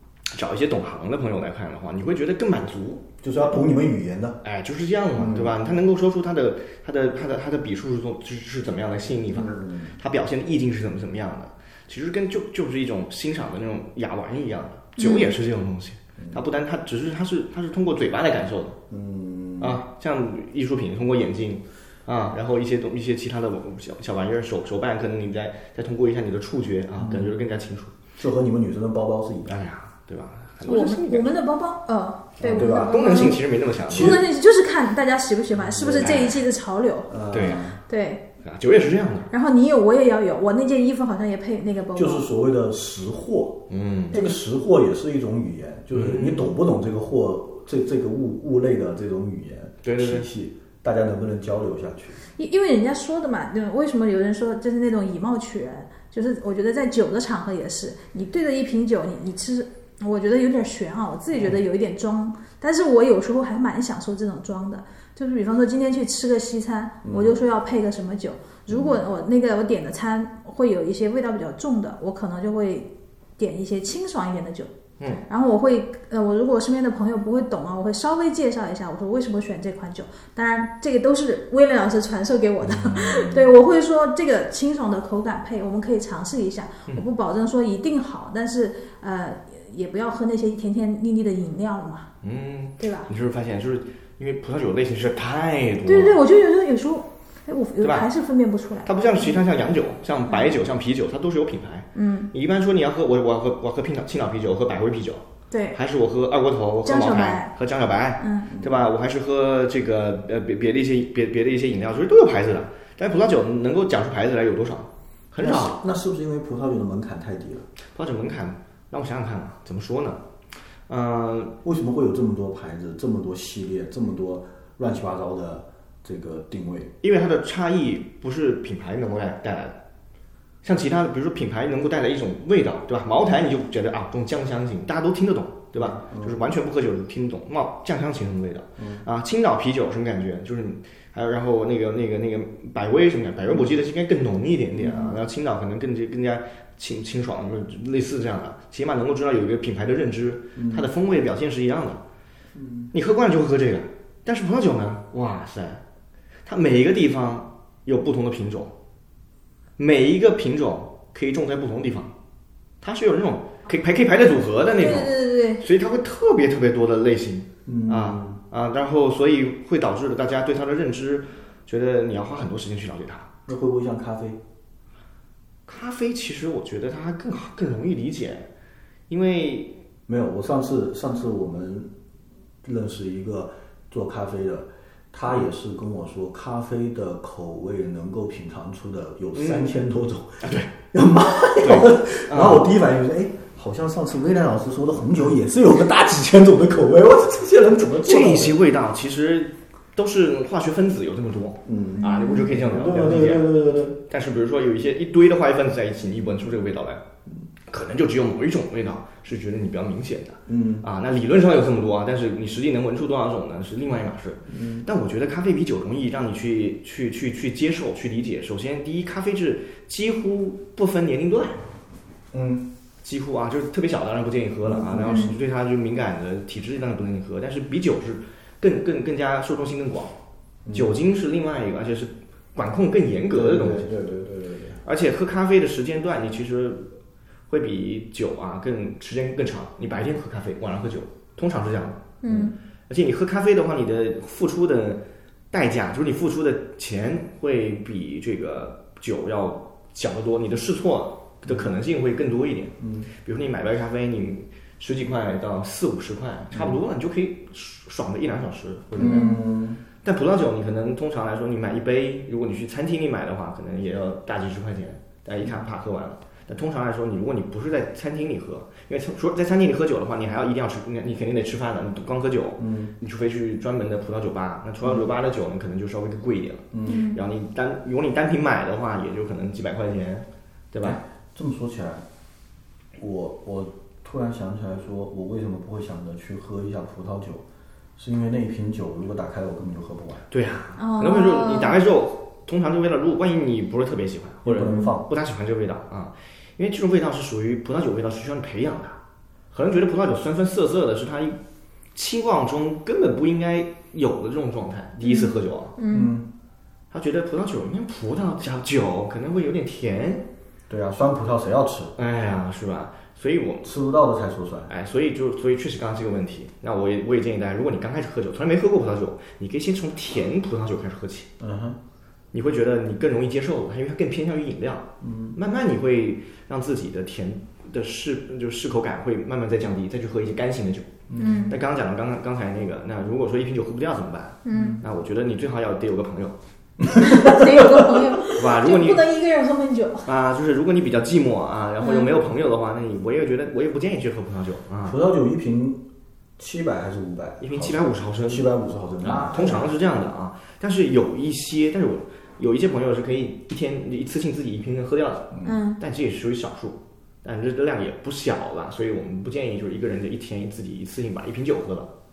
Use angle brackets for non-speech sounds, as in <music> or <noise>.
找一些懂行的朋友来看的话，你会觉得更满足。就是要懂你们语言的。哎，就是这样嘛，对吧？他能够说出他的他的他的他的笔触是从是是怎么样的吸引力法，他表现的意境是怎么怎么样的，其实跟就就是一种欣赏的那种雅玩一样的，酒也是这种东西，它不单它只是它是它是通过嘴巴来感受的，嗯啊，像艺术品通过眼睛。啊，然后一些东一些其他的小小玩意儿，手手办，可能你再再通过一下你的触觉啊，感觉更加清楚。就和你们女生的包包是一样。哎呀，对吧？很多我人心们里我面们的包包，呃，对，我对们的吧包包功能性其实没那么强，功能性就是看大家喜不喜欢，是不是这一季的潮流？呃对对，啊，酒也是这样的。然后你有，我也要有，我那件衣服好像也配那个包包。就是所谓的识货。嗯，这个识货也是一种语言，就是你懂不懂这个货，这这个物物类的这种语言对对对体系，大家能不能交流下去？因因为人家说的嘛，就为什么有人说就是那种以貌取人，就是我觉得在酒的场合也是，你对着一瓶酒，你你其实我觉得有点悬啊，我自己觉得有一点装，但是我有时候还蛮享受这种装的，就是比方说今天去吃个西餐，我就说要配个什么酒，如果我那个我点的餐会有一些味道比较重的，我可能就会点一些清爽一点的酒。嗯，然后我会，呃，我如果身边的朋友不会懂啊，我会稍微介绍一下，我说为什么选这款酒。当然，这个都是威廉老师传授给我的。嗯 <laughs> 对，我会说这个清爽的口感配，我们可以尝试一下。嗯我不保证说一定好，但是呃，也不要喝那些甜甜腻腻的饮料了嘛，嗯，对吧？你是不是发现，就是因为葡萄酒类型实在太多了。对对对，我就觉得有时候，哎，我对有吧还是分辨不出来。它不像其他像洋酒、像白酒、像啤酒，它都是有品牌。嗯，你一般说你要喝我我要喝我要喝青岛青岛啤酒，喝百威啤酒，对，还是我喝二锅头、我喝江小茅台白、喝江小白，嗯，对吧？我还是喝这个呃别别的一些别别的一些饮料，就是都有牌子的。但葡萄酒能够讲出牌子来有多少？很少。那是不是因为葡萄酒的门槛太低了？葡萄酒门槛，让我想想看啊，怎么说呢？嗯、为什么会有这么多牌子、这么多系列、这么多乱七八糟的这个定位？因为它的差异不是品牌能够带带来的，像其他的，比如说品牌能够带来一种味道，对吧？茅台你就觉得啊，这种酱香型大家都听得懂，对吧？就是完全不喝酒的听得懂，冒酱香型什么味道、啊？青岛啤酒什么感觉？就是你还有然后那个那个那个百威什么感觉？百威我记得应该更浓一点点啊，然后青岛可能更更加清清爽，类似这样的，起码能够知道有一个品牌的认知，它的风味表现是一样的。你喝惯了就会喝这个，但是葡萄酒呢？哇塞，它每一个地方有不同的品种，每一个品种可以种在不同的地方，它是有那种可以排可以排列组合的那对种对，对对，所以它会特别特别多的类型嗯啊啊，然后所以会导致了大家对它的认知，觉得你要花很多时间去了解它。那会不会像咖啡？咖啡其实我觉得它更好更容易理解，因为没有，我上次上次我们认识一个做咖啡的，他也是跟我说，咖啡的口味能够品尝出的有三千多种。对，妈呀！然后我第一反应就是，哎，好像上次威廉老师说的红酒也是有个大几千种的口味，我说这些人怎么做到的这些味道其实都是化学分子有这么多，嗯，啊，你不就可以这样对聊聊对理对解？对对对对。但是比如说有一些一堆的化学分子在一起，你闻出这个味道来，可能就只有某一种味道是觉得你比较明显的。嗯啊，那理论上有这么多啊，但是你实际能闻出多少种呢，是另外一码事。嗯，但我觉得咖啡比酒容易让你去去去去接受、去理解。首先，第一，咖啡是几乎不分年龄段，嗯几乎啊，就是特别小当然不建议喝了啊，然后是对它就敏感的体质当然不建议喝，但是比酒是更更更加受众性更广，嗯酒精是另外一个，而且是管控更严格的东西。对对对对对对。而且喝咖啡的时间段，你其实会比酒啊更时间更长。你白天喝咖啡，晚上喝酒，通常是这样的。嗯，而且你喝咖啡的话，你的付出的代价，就是你付出的钱会比这个酒要小得多，你的试错的可能性会更多一点。嗯，比如说你买杯咖啡，你十几块到四五十块，差不多了，你就可以爽个一两小时或者怎么样。嗯，但葡萄酒，你可能通常来说，你买一杯，如果你去餐厅里买的话，可能也要大几十块钱，大家一看啪喝完了。但通常来说，你如果你不是在餐厅里喝，因为说在餐厅里喝酒的话，你还要一定要吃，你你肯定得吃饭的，你光喝酒，嗯，你除非去专门的葡萄酒吧，那葡萄酒吧的酒呢，可能就稍微更贵一点了，嗯，然后你单如果你单品买的话，也就可能几百块钱，对吧？这么说起来，我我突然想起来说，我为什么不会想着去喝一下葡萄酒，是因为那一瓶酒如果打开了，我根本就喝不完，对呀、哦很多朋友说你打开之后，通常这个味道，如果万一你不是特别喜欢，或也者不能放。不大喜欢这个味道啊，因为这种味道是属于葡萄酒味道，是需要你培养的。很多人觉得葡萄酒酸酸涩涩的，是他一期望中根本不应该有的这种状态。第一次喝酒啊，嗯，他觉得葡萄酒，你看葡萄加酒可能会有点甜，对啊，酸葡萄谁要吃？哎呀，是吧？所以我，吃不到的才说酸。哎，所以就所以确实刚刚这个问题，那我也我也建议大家，如果你刚开始喝酒，从来没喝过葡萄酒，你可以先从甜葡萄酒开始喝起。嗯哼，你会觉得你更容易接受它，因为它更偏向于饮料。嗯，慢慢你会让自己的甜的适就是适口感会慢慢再降低，再去喝一些干型的酒。嗯，那刚刚讲到刚刚刚才那个，那如果说一瓶酒喝不掉怎么办？嗯，那我觉得你最好要得有个朋友，得有个朋友，是 <laughs> 吧？如就果你啊不能一个人喝闷酒。啊，就是如果你比较寂寞啊，然后又没有朋友的话，那你我也觉得我也不建议去喝葡萄酒啊，葡萄酒一瓶七百还是五百？一瓶七百五十毫升七百五十毫升啊，通常是这样的啊。但是有一些，但是我有一些朋友是可以一天一次性自己一瓶喝掉的。嗯，但这也属于少数，但这量也不小了，所以我们不建议就是一个人就一天自己一次性把一瓶酒喝了。